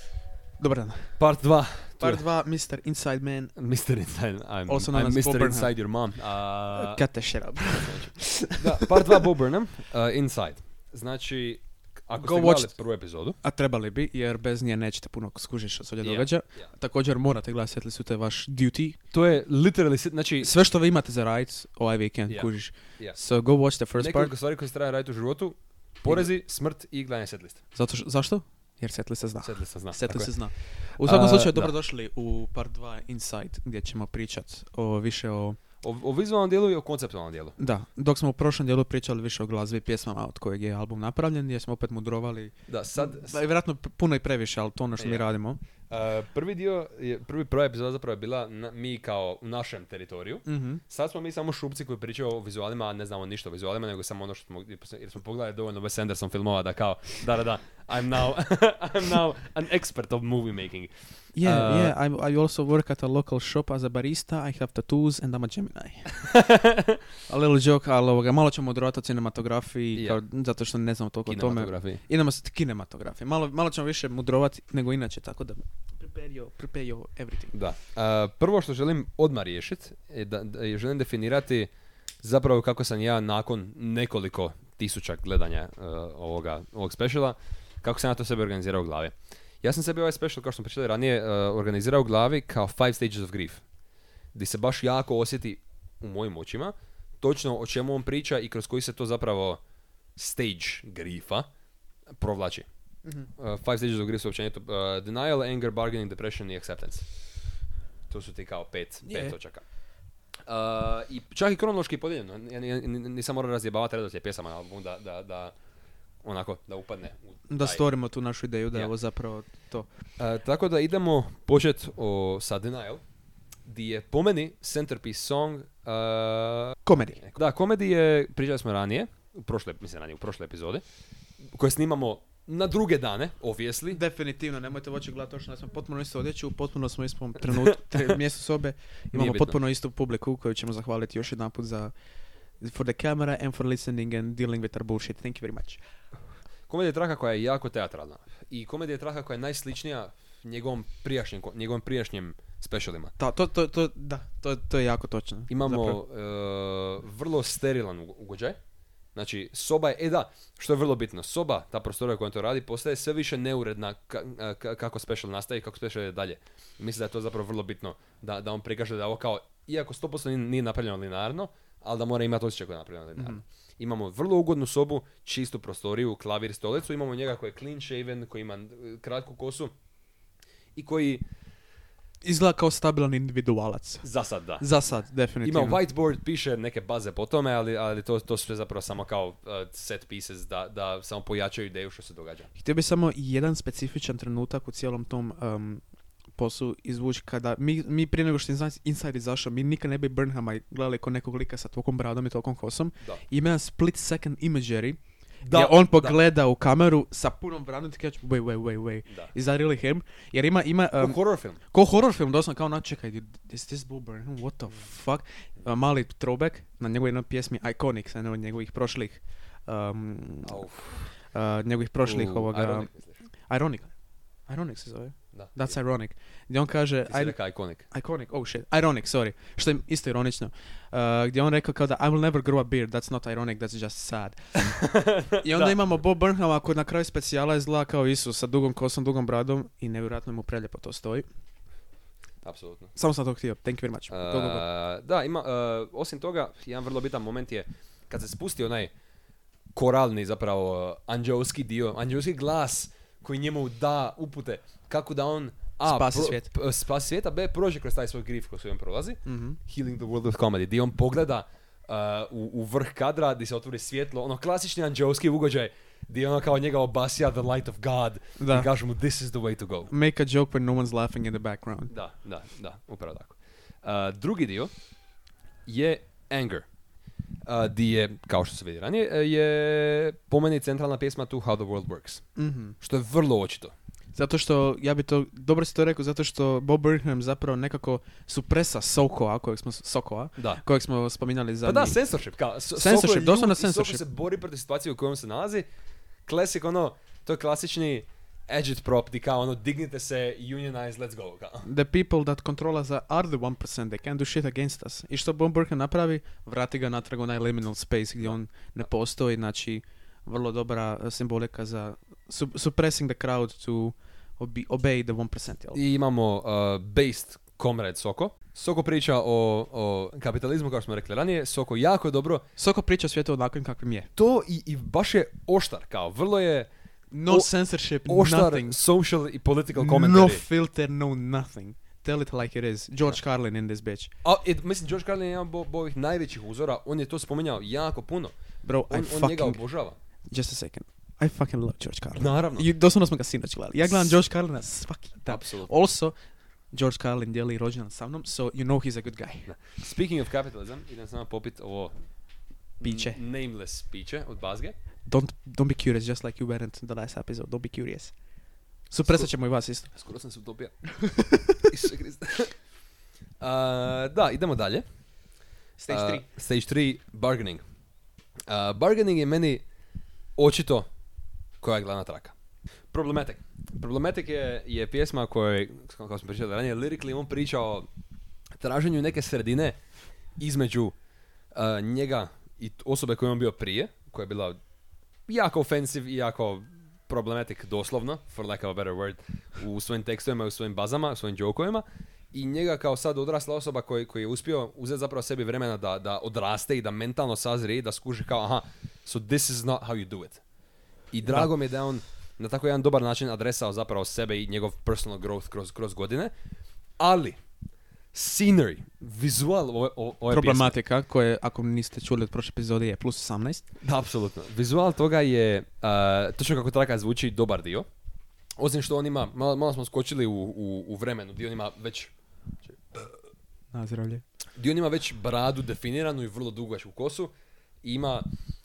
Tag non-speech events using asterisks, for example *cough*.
Dobar dan. Part 2. Par 2, Mr. Inside Man. Mr. Inside, I'm, Also I'm known as Mr. Bob Burnham. Inside Your Mom. A, Cut the shit up. da, part 2 Bob Burnham, a, Inside. Znači, ako Go ste watch- gledali prvu epizodu, A trebali bi, jer bez nje nećete puno skužiti što se ovdje Je, događa. je. Također morate gledati Sjetli su to je vaš duty. to je literally, si- znači, Sve što vi imate za radit ovaj vikend, Je. kužiš. Je. So go watch the first nekoliko part. stvari koje se treba raditi u životu, porezi, smrt i gledanje setlista. Zato što, zašto? Jer Sjetli se zna. Setlista zna. Sjetli tako se je. zna. U svakom A, slučaju, da. dobrodošli u part 2 Inside, gdje ćemo pričat o više o... O, o vizualnom dijelu i o konceptualnom dijelu. Da, dok smo u prošlom dijelu pričali više o glazbi i pjesmama od kojeg je album napravljen, gdje smo opet mudrovali. Da, sad, Da, vjerojatno p- puno i previše, ali to ono što mi Je. radimo. Uh, prvi dio, je, prvi prva epizoda zapravo je bila na- mi kao u našem teritoriju. Mhm. Sad smo mi samo šupci koji pričaju o vizualima, a ne znamo ništa o vizualima, nego samo ono što smo, jer smo pogledali dovoljno Wes Anderson filmova da kao, da, da, da, I'm now, *laughs* I'm now an expert of movie making. Yeah, Uh, yeah. I'm, I also work at a local shop as a barista. I have tattoos and I'm a Gemini. a little joke, ali ovoga, malo ćemo odrovati o cinematografiji, Je. kao, zato što ne znam toliko o tome. Kinematografiji. Idemo s kinematografije. Malo, malo ćemo više mudrovati nego inače, tako da prepare your, prepare your everything. Da. Uh, prvo što želim odmah riješiti, je da, da- je želim definirati zapravo kako sam ja nakon nekoliko tisuća gledanja uh, ovoga, ovog speciala, kako sam ja to sebe organizirao u glavi. Ja sam sebi ovaj special, kao što smo pričali ranije, uh, organizirao u glavi kao Five Stages of Grief. Gdje se baš jako osjeti u mojim očima točno o čemu on priča i kroz koji se to zapravo stage grifa provlači. Mhm. Uh, five stages of grief su općenito uh, denial, anger, bargaining, depression i acceptance. To su ti kao pet, pet Je. točaka. Uh, I čak i kronološki podijeljeno. Ja, ja, n- nisam morao razjebavati redoslijed pjesama na albumu da, da, da onako, da upadne u Da taj- stvorimo tu našu ideju da je Je. ovo zapravo to. E, tako da idemo počet o, sa Denial, di je po meni centerpiece song. e, Komedi. da, komedi je, pričali smo ranije, u prošle, mislim ranije, u prošloj epizodi, koje snimamo na druge dane, obviously. Definitivno, nemojte voći gledati to što nas smo potpuno isto odjeću, potpuno smo u istom *laughs* trenutku, tre- mjestu sobe, imamo bitno. potpuno istu publiku koju ćemo zahvaliti još jedanput za for the camera and for listening and dealing with our bullshit. Thank you very much. Komedija je traka koja je jako teatralna. I komedija je traka koja je najsličnija njegovom prijašnjem, ko- njegovim prijašnjim specialima. Ta, to, to, to, da, to, to je jako točno. Imamo zapravo. e, vrlo sterilan ugo- ugođaj. Znači, soba je, e da, što je vrlo bitno, soba, ta prostorija koja to radi, postaje sve više neuredna ka- e, ka- kako special nastaje i kako special je dalje. Mislim da je to zapravo vrlo bitno da, da on prikaže da je ovo kao, iako 100% nije- nije napravljeno linearno, ali da mora imati osjećaj koji je napravljeno linearno. Imamo vrlo ugodnu sobu, čistu prostoriju, klavir, stolicu, imamo njega koji je clean shaven, koji ima e, kratku kosu i koji, Izgleda kao stabilan individualac. za sad da, Za sad, Ima definitivno. whiteboard, piše neke baze po tome, ali, ali to, to su sve zapravo samo kao uh, set pieces da, da samo pojačaju ideju što se događa. Htio bi samo jedan specifičan trenutak u cijelom tom em, poslu izvući kada mi, mi prije nego što je Inside- Inside izašao, mi nikad ne bi Burnhama gledali kao nekog lika sa tolkom bradom i tolkom kosom. Da. I ima jedan split second imagery Da, gdje on da. pogleda u kameru sa punom bradom i ti kažeš wait, wait, wait, wait. Da. Is that really him? Jer ima, ima em, Ko horror film. ko horror film, doslovno kao na čekaj, dude, is this Bo Burnham? What the fuck? A, mali throwback na njegovoj jednoj pjesmi Iconics, jedna od njegovih prošlih em, Au, a, njegovih prošlih u, ovoga... ironic, misliš. Ironic. Ironic se zove. Da. That's ironic. Gdje on kaže... Ti si rekao iconic. Iconic, oh shit, ironic, sorry. Što je isto ironično. Uh, gdje je on rekao kao da I will never grow a beard, that's not ironic, that's just *laughs* sad. I onda Da. imamo Bob Burnhama koji na kraju specijala izgleda kao Isus sa dugom kosom, dugom bradom i nevjerojatno mu preljepo to stoji. Apsolutno. Samo sam to htio, thank you very much. Go, go, go. Uh, da, ima, uh, osim toga, jedan vrlo bitan moment je kad se spusti onaj koralni zapravo uh, anđeoski dio, anđeoski glas koji njemu da upute kako da on a, Spasi svijet. p- spasi svijet, a b, prođe kroz taj svoj grif kroz koji on prolazi. Mhm. Healing the World of Comedy, gdje on pogleda uh, u, u vrh kadra gdje se otvori svjetlo, ono klasični anđeoski ugođaj gdje ono kao njega obasija the light of God Da. i kaže mu this is the way to go. Make a joke when no one's laughing in the background. Da, da, da, upravo tako. Uh, drugi dio je Anger. Uh, di je, kao što se vidi ranije, eh, je po meni centralna pjesma tu How the World Works. Mhm. Što je vrlo očito. Zato što, ja bi to, dobro si to rekao, zato što Bob Burnham zapravo nekako supresa Sokova, kojeg smo, Sokova, Da. kojeg smo spominjali za Pa da, censorship. Kao, so- Censorship, Soko je ljud doslovno i Soko censorship. se bori protiv situacije u kojoj se nalazi. Klasik, ono, to je klasični agitprop di kao ono dignite se, unionize, let's go. Kao. The people that control us are the 1%, they can't do shit against us. I što Von Burke napravi, vrati ga natrag u onaj liminal space gdje on ne postoji, znači vrlo dobra eh, simbolika za su- suppressing the crowd to obe- obey the 1%, jel? I imamo uh, based comrade Soko. Soko priča o, o kapitalizmu, kao što smo rekli ranije. Soko jako dobro. Soko priča o svijetu onakvim kakvim je. To i, i baš je oštar, kao vrlo je No O- censorship, oštar nothing. social i political No commentary. filter, no nothing. Tell it like it is. George Carlin in this bitch. A, i- mislim, George Carlin je jedan bo, bo ovih najvećih uzora. On je to spominjao jako puno. Bro, I On, on njega fucking... obožava. Just a second. I fucking love George Carlin. Naravno. I doslovno smo ga sinoć gledali. Ja gledam George Carlina svaki dan. Apsolutno. Also, George Carlin dijeli rođendan sa mnom, so you know he's a good guy. Speaking of capitalism, idem samo popit ovo Piće. n- nameless piće od Bazge. Don't, don't be curious, just like you weren't in the last episode. Don't be curious. Supresat ćemo i vas isto. Skoro sam se *laughs* utopio. Isuse Kriste. *laughs* A, da, idemo dalje. A, Stage 3. stage 3, bargaining. A, bargaining je meni očito koja je glavna traka. Problematic. Problematic je, je pjesma kojoj, kao kao smo pričali ranije, lirikli on priča o traženju neke sredine između a, njega i t- osobe koju je on bio prije, koja je bila jako offensive i jako problematic doslovno, for lack of a better word, u svojim tekstovima i u svojim bazama, u svojim jokovima. I njega kao sad odrasla osoba koji, koji je uspio uzeti zapravo sebi vremena da, da odraste i da mentalno sazrije i da skuži kao aha, so this is not how you do it. I drago mi je da je on na tako jedan dobar način adresao zapravo sebe i njegov personal growth kroz, kroz godine. Ali, scenery, vizual ove, o- ove pjesme- Problematika koje, ako niste čuli od prošle epizode, je plus 18. da, apsolutno. Vizual toga je, uh, točno kako traka zvuči, dobar dio. Osim što on ima, malo, malo smo skočili u, u, u vremenu, gdje on ima već Na zdravlje. gdje on ima već bradu definiranu i vrlo dugačku kosu. I ima